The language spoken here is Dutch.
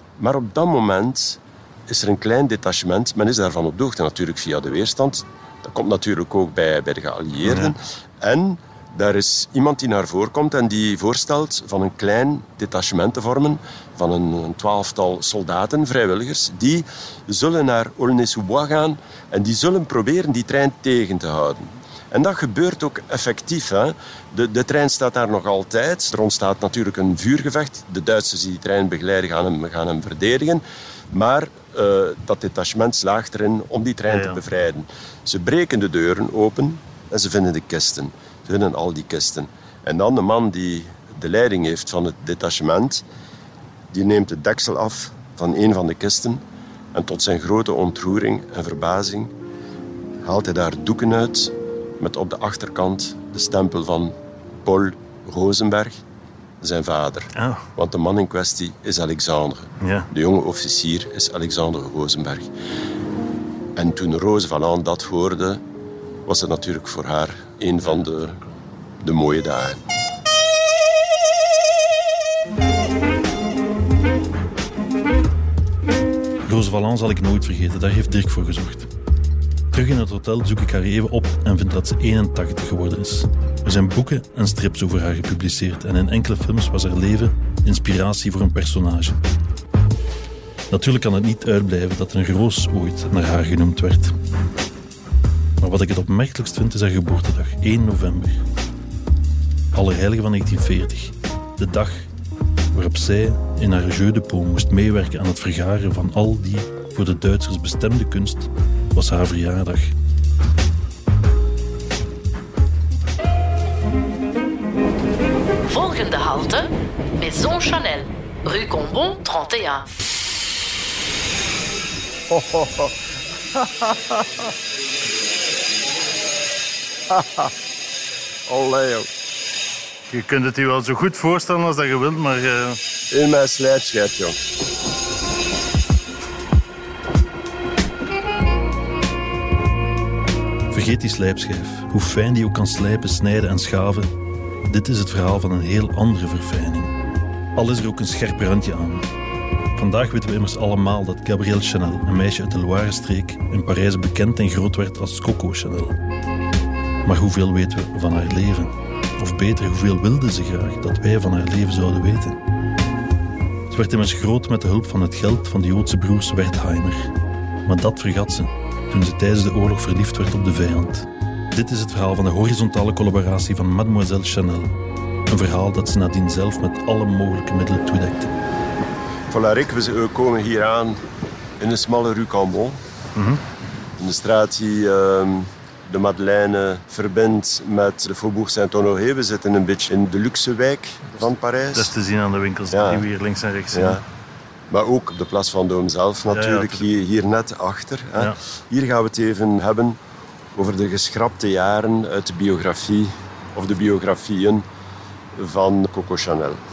Maar op dat moment is er een klein detachement. Men is daarvan op de hoogte natuurlijk via de weerstand. Dat komt natuurlijk ook bij, bij de geallieerden. En daar is iemand die naar voren komt en die voorstelt van een klein detachement te vormen van een, een twaalftal soldaten, vrijwilligers, die zullen naar Aulnay-sous-Bois gaan en die zullen proberen die trein tegen te houden. En dat gebeurt ook effectief. Hè. De, de trein staat daar nog altijd. Er ontstaat natuurlijk een vuurgevecht. De Duitsers die die trein begeleiden gaan hem, gaan hem verdedigen. Maar eh, dat detachement slaagt erin om die trein Ja, ja. te bevrijden. Ze breken de deuren open en ze vinden de kisten. Ze vinden al die kisten. En dan de man die de leiding heeft van het detachement, die neemt het deksel af van een van de kisten. En tot zijn grote ontroering en verbazing haalt hij daar doeken uit met op de achterkant de stempel van Paul Rosenberg, zijn vader. Ah, Want de man in kwestie is Alexandre. ja. De jonge officier is Alexander Rosenberg. En toen Rose Valland dat hoorde, was het natuurlijk voor haar een van de, de mooie dagen. Roze Valland zal ik nooit vergeten, daar heeft Dirk voor gezorgd. Terug in het hotel zoek ik haar even op en vind dat ze 81 geworden is. Er zijn boeken en strips over haar gepubliceerd en in enkele films was haar leven inspiratie voor een personage. Natuurlijk kan het niet uitblijven dat een roos ooit naar haar genoemd werd. Maar wat ik het opmerkelijkst vind is haar geboortedag, 1 november. Allerheilige van 1940. De dag waarop zij in haar Jeu de moest meewerken aan het vergaren van al die voor de Duitsers bestemde kunst, was haar verjaardag. Volgende halte, Maison Chanel, rue Combon 31. Allee, joh. Je kunt het je wel zo goed voorstellen als dat je wilt, maar... eh, In mijn slijpschijf, joh. Vergeet die slijpschijf. Hoe fijn die ook kan slijpen, snijden en schaven. Dit is het verhaal van een heel andere verfijning. Al is er ook een scherp randje aan. Vandaag weten we immers allemaal dat Gabrielle Chanel, een meisje uit de Loire-streek, in Parijs bekend en groot werd als Coco Chanel. Maar hoeveel weten we van haar leven? Of beter, hoeveel wilde ze graag dat wij van haar leven zouden weten? Ze werd immers groot met de hulp van het geld van de Joodse broers Wertheimer. Maar dat vergat ze toen ze tijdens de oorlog verliefd werd op de vijand. Dit is het verhaal van de horizontale collaboratie van Mademoiselle Chanel. Een verhaal dat ze nadien zelf met alle mogelijke middelen toedekte. Voilà, we komen hier aan in de smalle rue Cambon. In de straat die ehm, de Madeleine verbindt met de Faubourg Saint-Honoré. We zitten een beetje in de luxe wijk van Parijs. Dat is te zien aan de winkels Ja. die we hier links en rechts zien. Ja. Maar ook op de Place Vendôme zelf natuurlijk, ja, hier, hier net achter. Hè. Ja. Hier gaan we het even hebben over de geschrapte jaren uit de biografie, of de biografieën van Coco Chanel.